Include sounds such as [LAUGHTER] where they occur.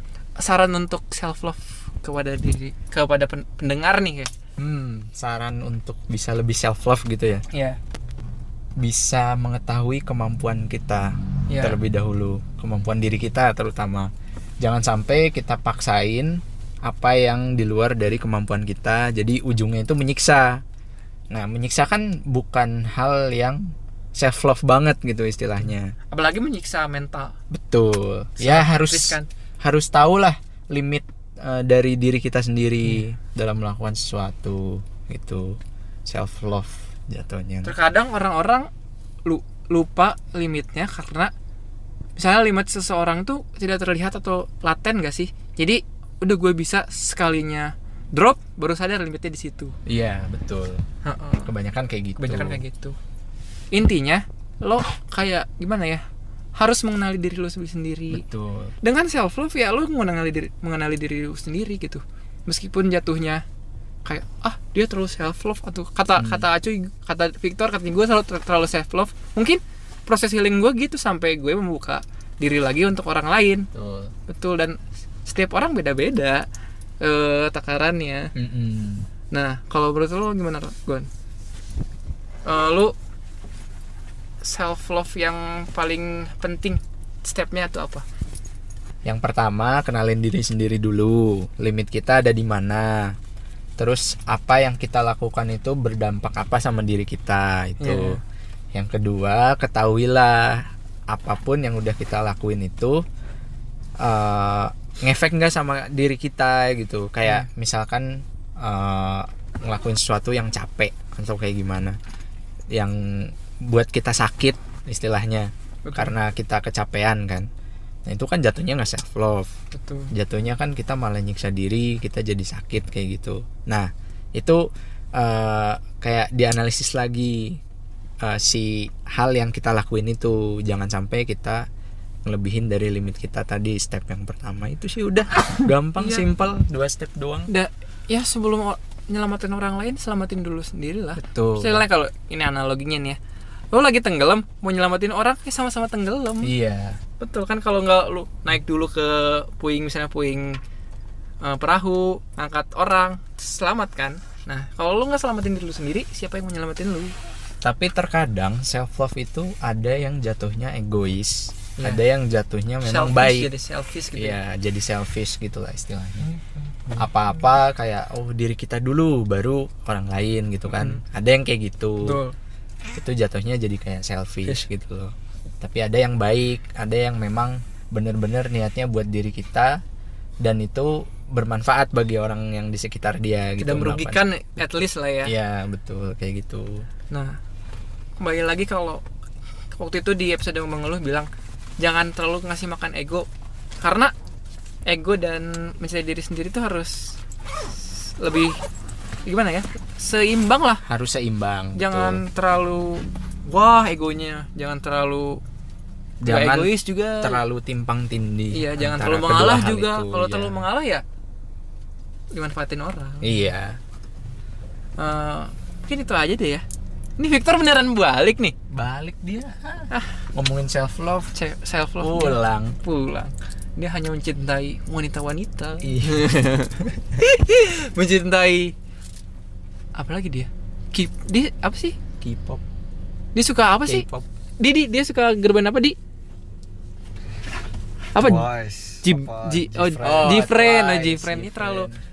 Saran untuk self love kepada diri kepada pen- pendengar nih kayak hmm saran untuk bisa lebih self love gitu ya? Ya bisa mengetahui kemampuan kita Iya. terlebih dahulu kemampuan diri kita terutama. Jangan sampai kita paksain apa yang di luar dari kemampuan kita. Jadi ujungnya itu menyiksa. Nah menyiksa kan bukan hal yang self love banget gitu istilahnya. Apalagi menyiksa mental. Betul. Ya harus riskan. harus tahu lah limit eh, dari diri kita sendiri dalam melakukan sesuatu itu. Self love jatuhnya. Terkadang orang-orang lu lupa limitnya karena misalnya limit seseorang tuh tidak terlihat atau laten gak sih? Jadi udah gue bisa sekalinya drop baru sadar limitnya di situ. Iya betul. Kebanyakan kayak gitu. Kebanyakan kayak gitu. Intinya lo kayak gimana ya? Harus mengenali diri lo sendiri betul. Dengan self love ya lo mengenali diri mengenali diri lo sendiri gitu. Meskipun jatuhnya kayak ah dia terlalu self love atau kata kata Acuy kata Victor kata gue selalu ter- terlalu self love mungkin proses healing gue gitu sampai gue membuka diri lagi untuk orang lain. Betul. Betul dan setiap orang beda beda eh takarannya Mm-mm. nah kalau menurut lo gimana Gon Eh, lu self love yang paling penting stepnya tuh apa Yang pertama kenalin diri sendiri dulu, limit kita ada di mana. Terus apa yang kita lakukan itu berdampak apa sama diri kita itu. Yang kedua ketahuilah apa pun yang udah kita lakuin itu eh, ngefek nggak sama diri kita gitu. Kayak misalkan eh, ngelakuin sesuatu yang capek atau kayak gimana, yang buat kita sakit istilahnya Betul. karena kita kecapean kan. Nah itu kan jatuhnya nggak self love, betul jatuhnya kan kita malah nyiksa diri, kita jadi sakit kayak gitu. Nah itu eh, kayak dianalisis lagi eh, si hal yang kita lakuin itu, jangan sampai kita ngelebihin dari limit kita tadi step yang pertama itu sih udah [LAUGHS] gampang Iya. simple dua step doang. Da, ya sebelum nyelamatin orang lain selamatin dulu sendiri lah Betul. misalnya kalau ini analoginya nih ya lo lagi tenggelam mau nyelamatin orang ya sama-sama tenggelam Iya. betul kan kalau nggak lu naik dulu ke puing misalnya puing eh, perahu angkat orang selamat kan nah kalau lu nggak selamatin diri lu sendiri siapa yang mau nyelamatin lu Tapi terkadang self love itu ada yang jatuhnya egois, Iya. ada yang jatuhnya memang Selfish, baik. jadi selfish gitu ya. Iya, jadi selfish gitu lah istilahnya. Apa-apa kayak oh diri kita dulu baru orang lain gitu kan. Ada yang kayak gitu. betul Itu jatuhnya jadi kayak selfish gitu loh. Tapi ada yang baik, ada yang memang bener-bener niatnya buat diri kita dan itu bermanfaat bagi orang yang di sekitar dia gitu. tidak merugikan melakukan- at least lah ya Iya, betul kayak gitu. Nah, kembali lagi kalau waktu itu di episode mengeluh bilang jangan terlalu ngasih makan ego karena ego dan mencintai diri sendiri itu harus lebih gimana ya seimbang lah Harus seimbang. jangan terlalu wah egonya jangan terlalu Jangan egois juga terlalu timpang tindih. iya jangan terlalu mengalah juga kalau iya. terlalu mengalah ya dimanfaatin orang Iya. Eh, mungkin itu aja deh ya ini Victor beneran balik nih? Balik dia. Ngomongin self love. self love Pulang. pulang. Dia hanya mencintai wanita-wanita. Iya. [LAUGHS] mencintai apa lagi dia? Keep, dia apa sih? K-pop. dia suka apa sih? K-pop. dia, dia dia suka gerban apa di? Apa? Boys. Jib, Apa? Ji, oh, oh, Twice, ini terlalu